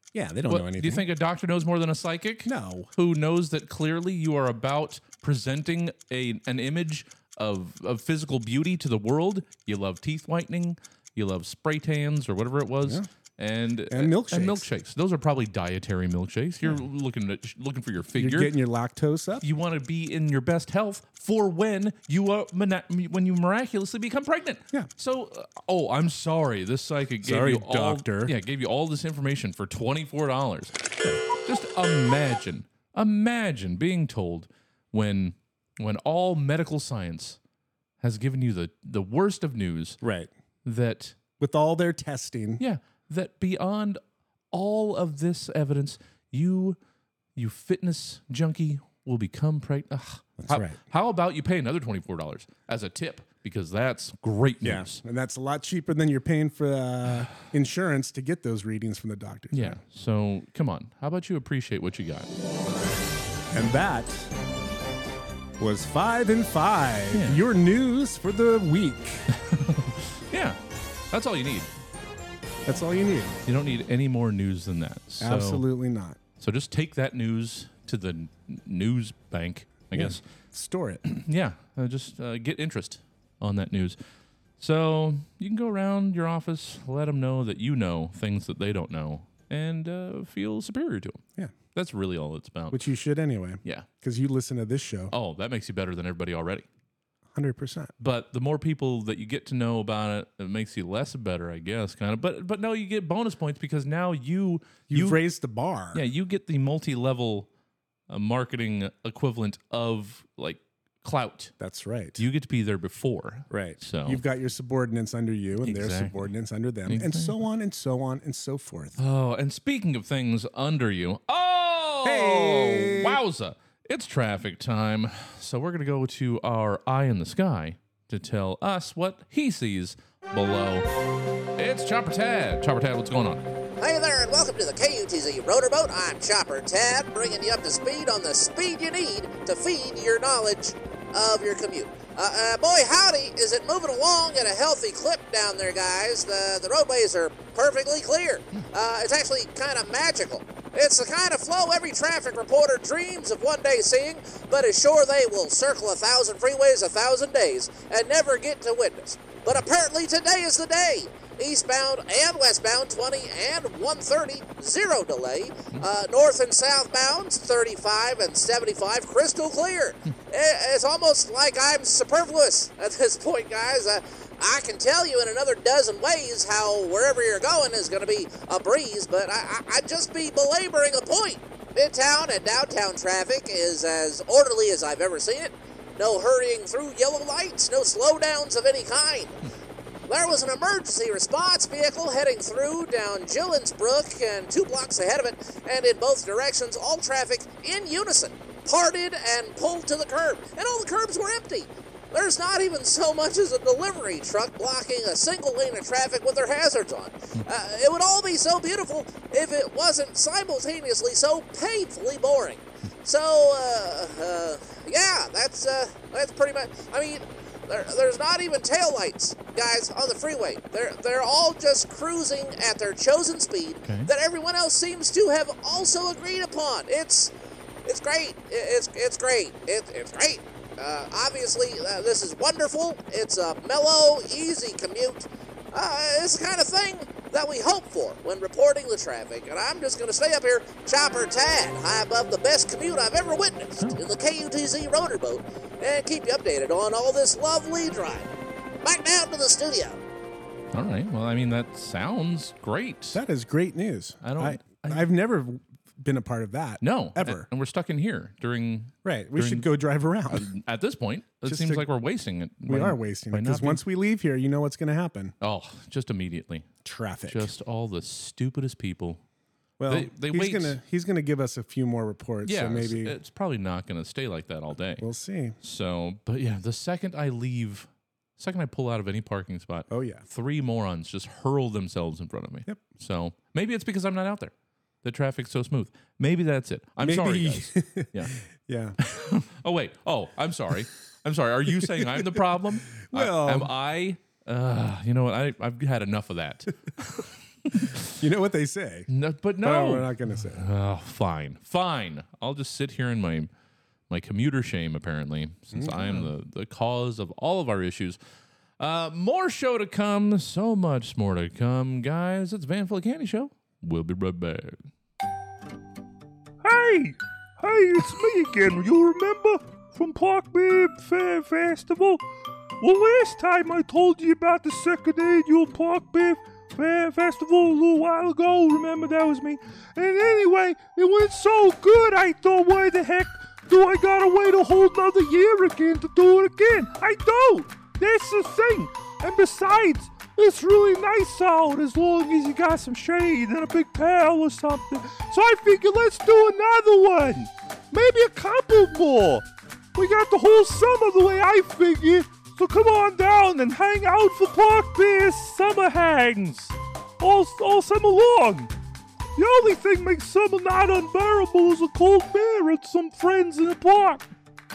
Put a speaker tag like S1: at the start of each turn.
S1: Yeah, they don't
S2: What- Do you think a doctor knows more than a psychic?
S1: No.
S2: Who knows that clearly you are about presenting a an image of of physical beauty to the world. You love teeth whitening, you love spray tans or whatever it was. And,
S1: And milkshakes.
S2: and milkshakes. Those are probably dietary milkshakes. You're looking at, looking for your
S1: You're
S2: figure.
S1: getting your lactose up.
S2: you want to be in your best health for when you are mina- when you miraculously become pregnant.
S1: Yeah.
S2: So, uh, oh, I'm sorry. This psychic gave
S1: Sorry,
S2: you all,
S1: doctor.
S2: Yeah, gave you all this information for twenty four dollars. Just imagine, imagine being told when when all medical science has given you the the worst of news
S1: right.
S2: that
S1: With all their testing.
S2: yeah, that beyond all of this evidence, you, you fitness junkie, will become pregnant. That's how,
S1: right.
S2: How about you pay another twenty four dollars as a tip because that's great news.
S1: And that's a lot cheaper than you're paying for uh, insurance to get those readings from the doctors.
S2: Yeah. So come on, how about you appreciate what you got?
S1: And that was five and five. Your news for the week.
S2: Yeah. That's all you need.
S1: That's all you need.
S2: You don't need any more news than that. So,
S1: Absolutely not.
S2: So just take that news to the n- news bank, I guess.
S1: Store it.
S2: Yeah, uh, just uh, get interest on that news. So you can go around your office, let them know that you know things that they don't know, and uh, feel superior to them.
S1: Yeah.
S2: That's really all it's about.
S1: Which you should anyway.
S2: yeah.
S1: Because you listen to this show
S2: Oh, that makes you better than everybody already.
S1: 100%.
S2: But the more people that you get to know about it, it makes you less better, I guess, kind of. But but no, you get bonus points because now you
S1: You've raised the bar.
S2: yeah you get the multi level uh, marketing equivalent of like clout.
S1: That's right.
S2: You get to be there before,
S1: right.
S2: So
S1: You've got your subordinates under you and their
S2: Exactly.
S1: subordinates under them and so on and so on and so forth.
S2: Oh, and speaking of things under you, oh,
S1: Hey!
S2: wowza. It's traffic time. So we're going to go to our eye in the sky to tell us what he sees below. It's Chopper Tad. Chopper Tad, what's going on?
S3: Hey there, and welcome to the KUTZ Rotorboat. I'm Chopper Tab, bringing you up to speed on the speed you need to feed your knowledge of your commute. Uh, uh, boy, howdy, is it moving along at a healthy clip down there, guys? The, the roadways are perfectly clear.
S2: Hmm.
S3: Uh, it's actually kind of magical. It's the kind of flow every traffic reporter dreams of one day seeing, but is sure they will circle a thousand freeways a thousand days and never get to witness. But apparently today is the day. Eastbound and westbound 20 and 130, zero delay. Uh, north and southbound 35 and 75, crystal clear. I- It's almost like I'm superfluous at this point, guys. Uh, I can tell you in another dozen ways how wherever you're going is going to be a breeze, but I, I, I'd just be belaboring a point. Midtown and downtown traffic is as orderly as I've ever seen it. No hurrying through yellow lights, no slowdowns of any kind. There was an emergency response vehicle heading through down Gillensbrook and two blocks ahead of it, and in both directions, all traffic in unison parted and pulled to the curb, and all the curbs were empty. There's not even so much as a delivery truck blocking a single lane of traffic with their hazards on. Uh, it would all be so beautiful if it wasn't simultaneously so painfully boring. So, uh, uh, yeah, that's uh, that's pretty much. I mean, there, there's not even taillights, guys, on the freeway. They're, they're all just cruising at their chosen speed that everyone else seems to have also agreed upon. It's it's great. I- It's, it's great. It, it's great. Uh, obviously, uh, this is wonderful. It's a mellow, easy commute. Uh, it's the kind of thing that we hope for when reporting the traffic. And I'm just going to stay up here, chopper tad, high above the best commute I've ever witnessed
S2: Oh.
S3: in the KUTZ rotor boat, and keep you updated on all this lovely drive. Back down to the studio.
S2: All right. Well, I mean, that sounds great.
S1: That is great news.
S2: I don't-
S1: I,
S2: I-
S1: have never been a part of that.
S2: No. And,
S1: Ever.
S2: and we're stuck in here during,
S1: right. We
S2: during-
S1: should go drive around.
S2: at this point, it
S1: Just
S2: seems
S1: to-
S2: like we're wasting it.
S1: we
S2: by-
S1: are wasting
S2: by
S1: it
S2: not
S1: because
S2: being-
S1: once we leave here, you know what's going to happen.
S2: Oh, just immediately.
S1: Traffic.
S2: Just all the stupidest people.
S1: well,
S2: they- they
S1: he's
S2: wait.
S1: gonna he's gonna give us a few more reports.
S2: Yeah.
S1: so
S2: it's-
S1: maybe
S2: it's probably not going to stay like that all day.
S1: we'll see.
S2: So, but yeah, the second I leave, second I pull out of any parking spot,
S1: Oh yeah,
S2: three morons just hurl themselves in front of me.
S1: Yep.
S2: So maybe it's because I'm not out there. The traffic's so smooth. Maybe that's it. I'm sorry, guys. Yeah.
S1: yeah.
S2: Oh wait. Oh, I'm sorry. I'm sorry. Are you saying I'm the problem? I-
S1: Well-
S2: am I? Uh, you know what? I, I've had enough of that.
S1: you know what they say.
S2: eh. No, but no.
S1: No, we're not gonna say. it.
S2: Oh, fine, fine. I'll just sit here in my my commuter shame. Apparently, since I am the the cause of all of our issues. Uh, more show to come. So much more to come, guys. It's Van Full of Candy Show. We'll be right back.
S4: Hey, hey, it's me again. You remember from Park Bib Fair Festival? Well, last time I told you about the second annual Park Bib Fair Festival a little while ago. Remember that was me. And anyway, it went so good. I thought, why the heck do I gotta wait a whole nother year again to do it again? I don't. That's the thing. And besides, it's really nice out as long as you got some shade and a big pail or something. So I figured let's do another one. Maybe a couple more. We got the whole summer the way I figure. So come on down and hang out for Park Beer's summer hangs. All, all summer long. The only thing makes summer not unbearable is a cold beer with some friends in the park.